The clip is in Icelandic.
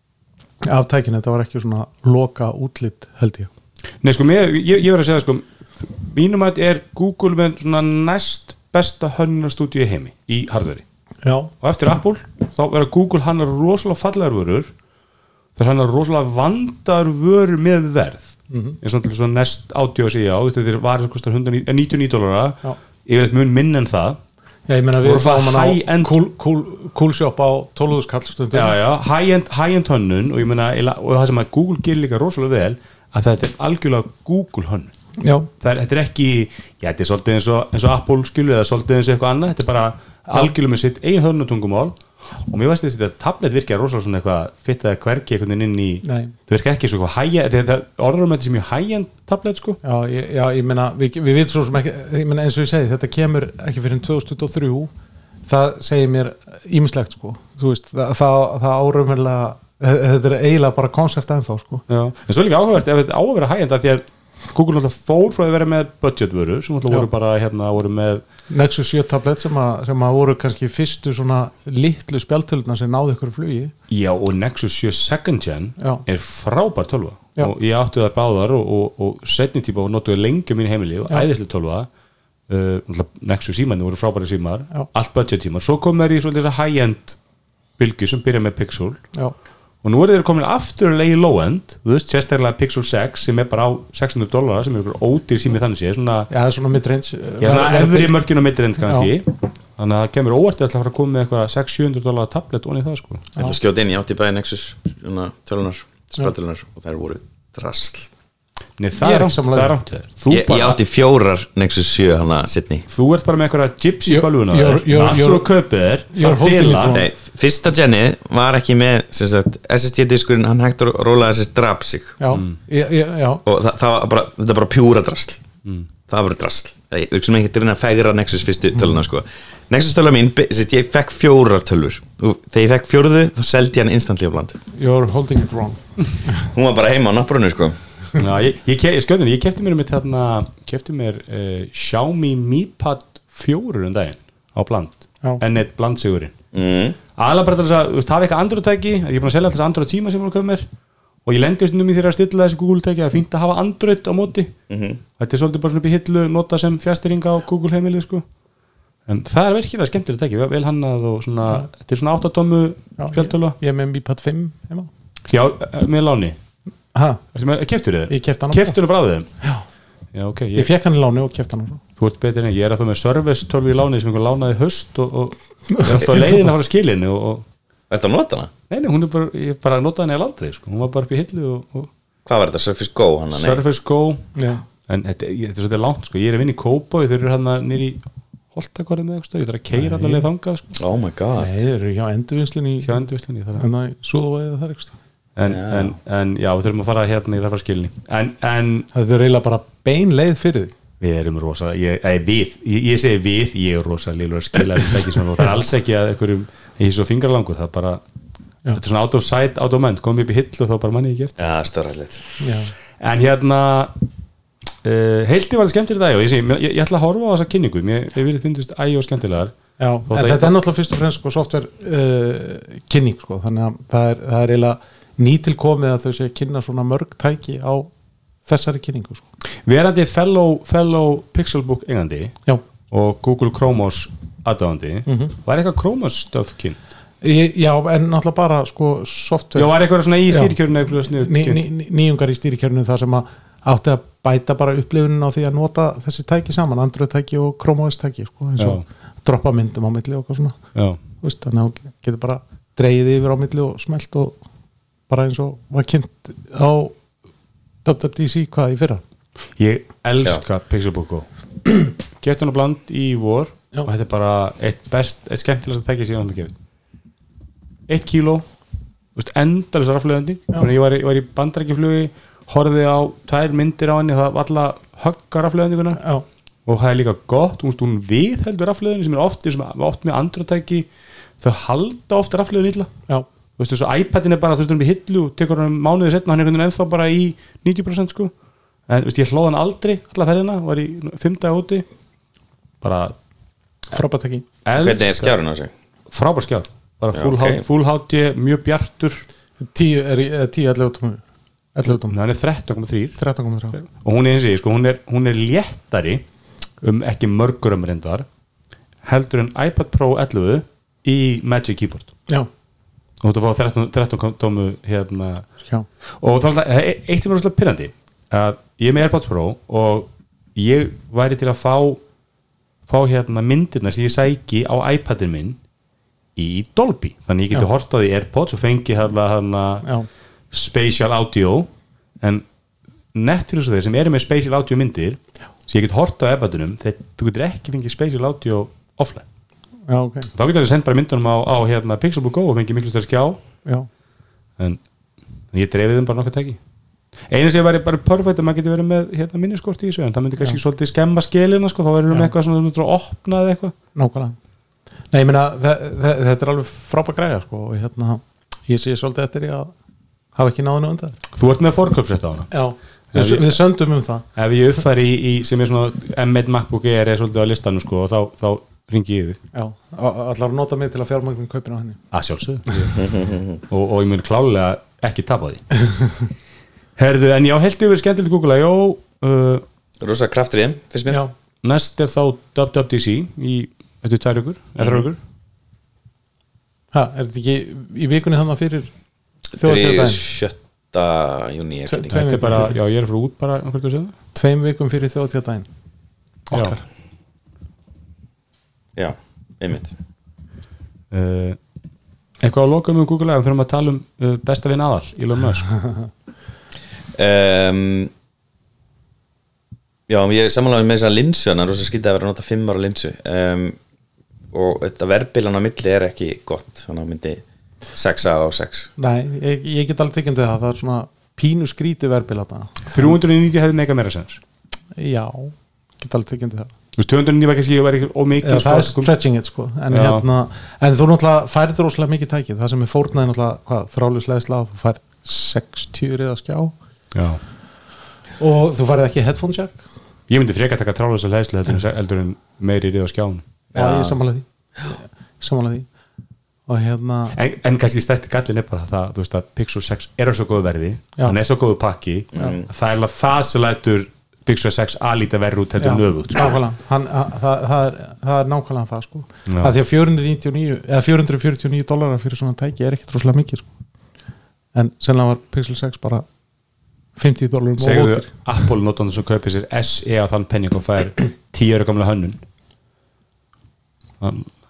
af tækinu, þetta var ekki svona loka útlit held ég Nei, sko, mér, ég, ég verið að segja sko, mínum að er Google með svona næst besta hönnunarstúdíu í heimi í hardveri já, og eftir Mm. Apple þá verður Google hannar rosalega fallegar vörur þegar hannar rosalega vandar vörur með verð Mhm. eins og til svona næst átjóð að segja á þetta er varið sem kostar 100 eh, 99 Já. dólara yfirleitt mun minn en það já ég meina Voru við það fáum hana high á end- cool- cool- cool shop á 12.000 kallstundum já, já, high-end high hönnun og, ég meina, eiginlega- og það sem að Google gerir líka rosalega vel að þetta er algjörlega Google hönnun já. það er, þetta er ekki já, þetta er svolítið eins og, eins og Apple skilu eða svolítið eins og eitthvað annað, þetta er bara algjörlega með sitt eigin hönnutungumál og mér veist þetta að tablet virkja rosalega svona eitthvað fitt að hverki einhvern veginn inn í Nei. það virka ekki svo eitthvað hæja, þetta, þetta orður um þetta sem mjög hæjend tablet sko Já, ég, já, ég meina, við, við vitum svo sem ekki, ég meina eins og ég segi, þetta kemur ekki fyrir 2023, það segir mér ímislegt, sko, þú veist, það, það, það árumverlega, þetta er eiginlega bara konsept ennþá, sko. já. en svo er líka áhugavert ef þetta á að vera hæjend af því að Google náttúrulega fór frá að vera með budgetvöru sem náttúrulega Já. voru bara hérna, voru með Nexus 7 tablet sem að, sem að voru kannski fyrstu svona litlu spjaltöluna sem náðu ykkur flugi, já og Nexus 7 second gen Já. er frábær tölva Já. og ég átti það báðar og, og, og setni típa og notuði lengi á mínu heimili og Já. æðislega tölva uh, náttúrulega Nexus símæni voru frábæri símar Já. allt budget símar, svo kom þær í svolítið þessa high-end bylgu sem byrja með Pixel já, og nú eru þeir komin aftur leiði low-end þú veist, sérstaklega Pixel 6 sem er bara á 600 dollara sem er ykkur ódýr sími þannig sé svona, já, það er svona eh, midrange. ég er svona verður- efri mörgin og midrend kannski þannig að það kemur óvart að það fara að koma með eitthvað 600-700 dollara tablet onni það sko Ég ætla að skjóta inn, ég átti bæði Nexus svona, tölunar, spjaltölunar og þær voru drasl Nei, það Ég er er ekki rangt, sammála það því. er rangt hjá þér. Þú ég, ég bara- átti fjórar Nexus 7 hana setni Þú ert bara með einhverja gypsy You're- bölvuna you're- you're- Allt svo you're- kaupið er you're holding it wrong. Nei, fyrsta genið var ekki með sem sagt, SST diskurinn, hann hægt að róla þessi drap sig Já, Mm. ég, ég, já, og það, það var bara, þetta var bara pjúra drasl Mm. það var bara drasl ég er ekki að reyna að fegra Nexus fyrstu Mm. töluna sko. Nexus töluna mín, be- sem sagt, ég fekk fjórar tölur og þegar ég fekk fjóruðu þá seldi ég hann instantlega bland you're holding it wrong. hún var bara heima á náttbrunni sko. Já, ég, ég, ke- ég skjöðin, ég kefti mér um þarna kefti mér uh, Xiaomi Mi Pad 4 um daginn á bland, Já. enn eitt blandsigurinn mm. aðalega bara til þess að, þú veist, hafa eitthvað androtæki ég er búin að selja þess androt tíma sem hún komir og ég lendi stundum í þeirra að stilla þessi Google tæki að fínt að hafa androt á móti þetta er svolítið bara svona upp í hillu nota sem fjastýringa á Google heimilið sko en það er virkilega skemmtilega tæki, vel hannað og svona, þetta er svona áttatómu Já, spjaltölu Ég, ég er með MiPad 5 heima. Já, eh, með láni Ha, Keftur þið? Ég keypti hann á- Keftur þið bráðið þeim? já, Já, ok ég ég, fekk hann í láni og kefti hann á svo. Þú ert betur en ég er að það með service tölvi í láni sem einhver lánaði í haust og, og er alltaf á leiðin að fara skilin og, og Ertu að nota hana? Nei, nei, hún er bara, ég bara notaði henni að landri sko. hún var bara upp í hillu og, og Hvað var þetta? Surface Go hana? Nei. Surface Go Já. en þetta, ég, þetta er svolítið langt sko. ég er að vinna í Kópa og þeir eru hérna hann nýri holtakorið með eitthvað, ég þarf að keira allavega þangað sko. Oh my god Nei, þeir eru hjá endurvinnslinni í hjá endurvislinni þar en það er súðavæðið það er ekki sko. stað. en, en, en já, við þurfum að fara hérna ég þarf að fara skilni en, en það er eiginlega bara bein leið fyrir því Við erum rosa, ég, ei, við, ég, ég segi við, ég er rosa lílur að skila þessu tæki svona og það er alls ekki að einhverjum, ég er svo fingralangur, það er bara, Já. þetta er svona out of sight, out of mind, komum upp í hill og þá bara manni ekki eftir. Já, stöðræðilegt já, En hérna, uh, heilti var það skemmtir í dag og ég segi, ég, ég ætla að horfa á þessa kynningu, mér ég vil finnist æg og skemmtilegar. en Þótt að ég- þetta er náttúrulega fyrst og fremst sko, software uh, kynning sko. þannig að það er, það er eiginlega nýtilkomið að þau sé að kynna svona mörg tæki á þessari kynningu sko. Verandi fellow, fellow Pixelbook eigandi já, og Google Chromos aðdáðandi, Mhm. var eitthvað Chromos stöf kynnt? Ég- já en náttúrulega bara sko, software Já, var eitthvað svona í Já. stýrkjörinu eitthvað sniðu ný, ný, ný, nýjungar í stýrikjörnum þar sem að átti að bæta bara upplifunin á því að nota þessi tæki saman, Android tæki og Chrome OS tæki sko, eins og droppa myndum á milli og eitthvað svona Já. Þú veist, þannig að hún getur bara dreigið yfir á milli og smelt og bara eins og var kynnt á WWDC hvað í fyrra Ég elska Pixelbook Go Gett hún á bland í vor Já. og þetta er bara eitt best eitt skemmtilegast að tekja síðan hann að gefa eitt kíló, endalins rafleðandi þannig að ég var, í- ég var í bandarækjaflugi horfið á tvær myndir á henni það var alltaf höggar aflöðninguna já, og það er líka gott, hún, hún viðheldur rafleðinu sem er oft, sem er oft með androtæki þau halda oft rafleðinu illa já, þú veist þessu iPadin er bara, þú veist hún er í hillu og tekur hann mánuðið setna, hann er einhvern veginn ennþá bara í 90% sko, en þú veist ég hlóð hann aldrei alla ferðina, var í fimmta úti bara frábært ekki Hvernig er skjárun á sig? frábær skjár, bara Já, full, ok. okay. full hátti mjög bjartur, tíu, er, í- eh, tíu 11 tómur 11 tómur, hann er 13,3 13,3 og hún er eins og ég, sko, hún er, hún er léttari um ekki mörgur um reyndar heldur en iPad Pro 11 í Magic Keyboard já, og þú ert að fá 13, 13 tómu hérna já, og það er alltaf, e- eitt sem er rosalega pyrrandi að ég er með AirPods Pro og ég væri til að fá fá hérna myndirna sem ég sæki á iPadin minn í Dolby, þannig ég geti Já. hort á því AirPods og fengi hérna, hérna já, spatial audio en nettur þessu þeir sem eru með spatial audio myndir sem ég get hort á iPadinum þegar þú getur ekki fengið spatial audio offline, já, ok þá getur þessi send bara myndunum á, á hérna, Pixelbook Go og fengið miklu stær skjá já, en, en ég dreifði þeim bara nokkuð tæki einu sem væri bara perfect að maður geti verið með hérna, minniskort í þessu en það myndi kannski svolítið skemma skilina sko, þá verður um Já. eitthvað svona þú myndir að opna eða eitthvað nákvæmlega nei, ég meina, þe- þe- þetta er alveg frábært græja sko, og hérna, ég sé svolítið eftir ég að hafa ekki náðinu undan þú ert með forköpsrétt á hana já, við, við söndum um það ef ég uppfæri í, í sem er svona M1 MacBook Air er svolítið á listanum sko, og þá, þá ringi ég í þig já, allar að nota mig til að fjármagnum kaupin á henni að sjálfsögðu og, og ég mun klálega ekki tapa því herðu en já, held yfir skemmtilegt Google að uh, Rosa kraftriðum, finnst mér já, næst er þá WWDC í, eftir tvær ykkur, eftir ykkur ha, er þetta ekki í vikunni þannig fyrir Þegar þjóðatíðardaginn 7. júni hérna Tve- Þetta tveim Þetta er vikum bara, fyrir- já ég er frá út bara einhvern veginn tveim vikum fyrir þjóðatíðardaginn að segja Já, einmitt það Eh, Eitthvað að loka um Google að við fyrir að tala um uh, besta vinn aðal, Elon Musk um, Já, ég samanlega með þess að linsu hann er rosa skytið að vera að nota 5 ára linsu um, og þetta verðbilan á milli er ekki gott þannig að myndi 6 á 6 nei, ég, ég get alveg tekjandi það það er svona pínu skríti verbil að 390 hefði mega meira sens já, get alveg tekjandi það Þú veist, 290 var kannski, ég var ekki ómikið Eða, það er stretching it sko en, Já. hérna, en þú náttúrulega færið róslega mikið tækið það sem er fórnaði náttúrulega hvað, þrálusleðislega þú færið 60 reyða skjá Já og þú færið ekki headphone jack Ég myndi frekar taka trálega þess að hlæðslu heldur, en- heldur en meiri rið á skjáun já, ég samanlega því Ég sammála því og hérna, en, en kannski stærsti gallin er bara það þú veist að Pixel 6 er á svo góðu verði Já. hann er svo góðu pakki það er alveg það sem lætur Pixel 6 alíta verður út heldur Já, nöfugt sko. nákvæmlega, hann, að, það, það, er, það er nákvæmlega það sko Já. að því að 499, eða 449 dólarar fyrir svona tæki er ekkit rosalega mikið sko. en sennilega var Pixel 6 bara 50 dólarum og segðu ódýr. Apple notandur sem kaupir sér SE á þann penning og fær 10 ára gamla hönnun Hann-